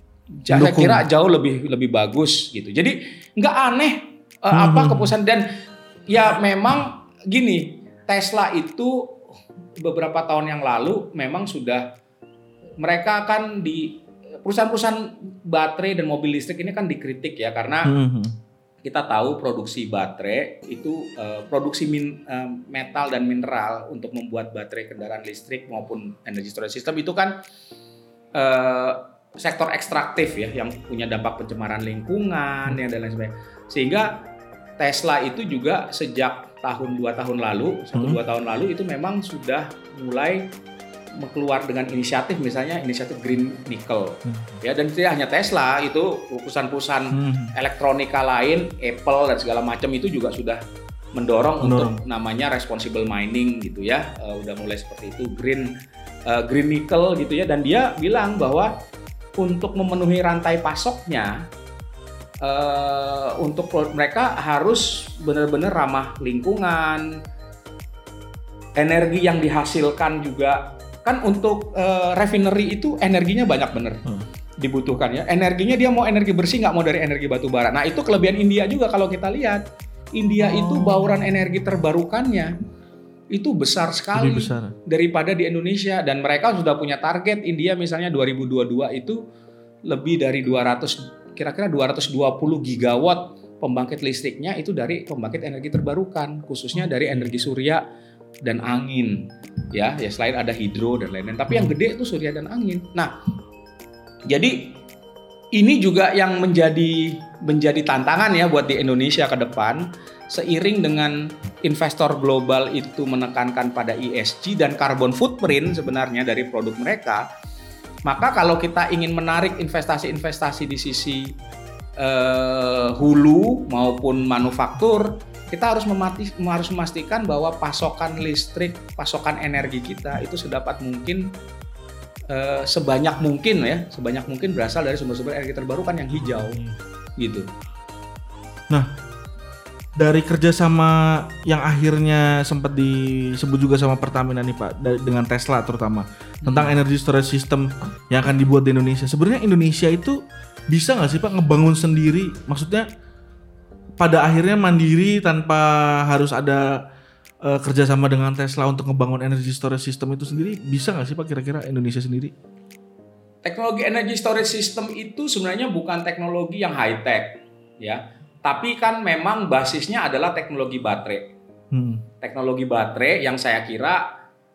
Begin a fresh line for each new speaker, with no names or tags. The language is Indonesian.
saya kira jauh lebih lebih bagus gitu. Jadi nggak aneh uh, hmm. apa keputusan dan ya memang gini Tesla itu beberapa tahun yang lalu memang sudah mereka kan di perusahaan-perusahaan baterai dan mobil listrik ini kan dikritik ya karena hmm. kita tahu produksi baterai itu uh, produksi min, uh, metal dan mineral untuk membuat baterai kendaraan listrik maupun energy storage system itu kan uh, sektor ekstraktif ya yang punya dampak pencemaran lingkungan ya dan lain sebagainya. Sehingga Tesla itu juga sejak tahun dua tahun lalu satu hmm. dua tahun lalu itu memang sudah mulai keluar dengan inisiatif misalnya inisiatif green nickel hmm. ya dan tidak hanya Tesla itu perusahaan-perusahaan hmm. elektronika lain Apple dan segala macam itu juga sudah mendorong, mendorong. untuk namanya responsible mining gitu ya uh, udah mulai seperti itu green uh, green nickel gitu ya dan dia bilang bahwa untuk memenuhi rantai pasoknya uh, untuk mereka harus benar-benar ramah lingkungan energi yang dihasilkan juga kan untuk uh, refinery itu energinya banyak bener hmm. dibutuhkan ya energinya dia mau energi bersih nggak mau dari energi batu bara nah itu kelebihan India juga kalau kita lihat India oh. itu bauran energi terbarukannya itu besar sekali besar. daripada di Indonesia dan mereka sudah punya target India misalnya 2022 itu lebih dari 200 kira-kira 220 gigawatt pembangkit listriknya itu dari pembangkit energi terbarukan khususnya dari energi surya dan angin. Ya ya selain ada hidro dan lain-lain. Tapi yang gede itu surya dan angin. Nah jadi ini juga yang menjadi menjadi tantangan ya buat di Indonesia ke depan. Seiring dengan investor global itu menekankan pada ESG dan carbon footprint sebenarnya dari produk mereka maka kalau kita ingin menarik investasi-investasi di sisi uh, hulu maupun manufaktur kita harus memati, harus memastikan bahwa pasokan listrik, pasokan energi kita itu sedapat mungkin eh, sebanyak mungkin ya, sebanyak mungkin berasal dari sumber-sumber energi terbarukan yang hijau, hmm. gitu.
Nah, dari kerjasama yang akhirnya sempat disebut juga sama Pertamina nih Pak, dengan Tesla terutama tentang hmm. energy storage system yang akan dibuat di Indonesia. Sebenarnya Indonesia itu bisa nggak sih Pak ngebangun sendiri? Maksudnya pada akhirnya mandiri tanpa harus ada uh, kerjasama dengan Tesla untuk ngebangun energy storage system itu sendiri bisa nggak sih pak kira-kira Indonesia sendiri?
Teknologi energy storage system itu sebenarnya bukan teknologi yang high tech ya, tapi kan memang basisnya adalah teknologi baterai. Hmm. Teknologi baterai yang saya kira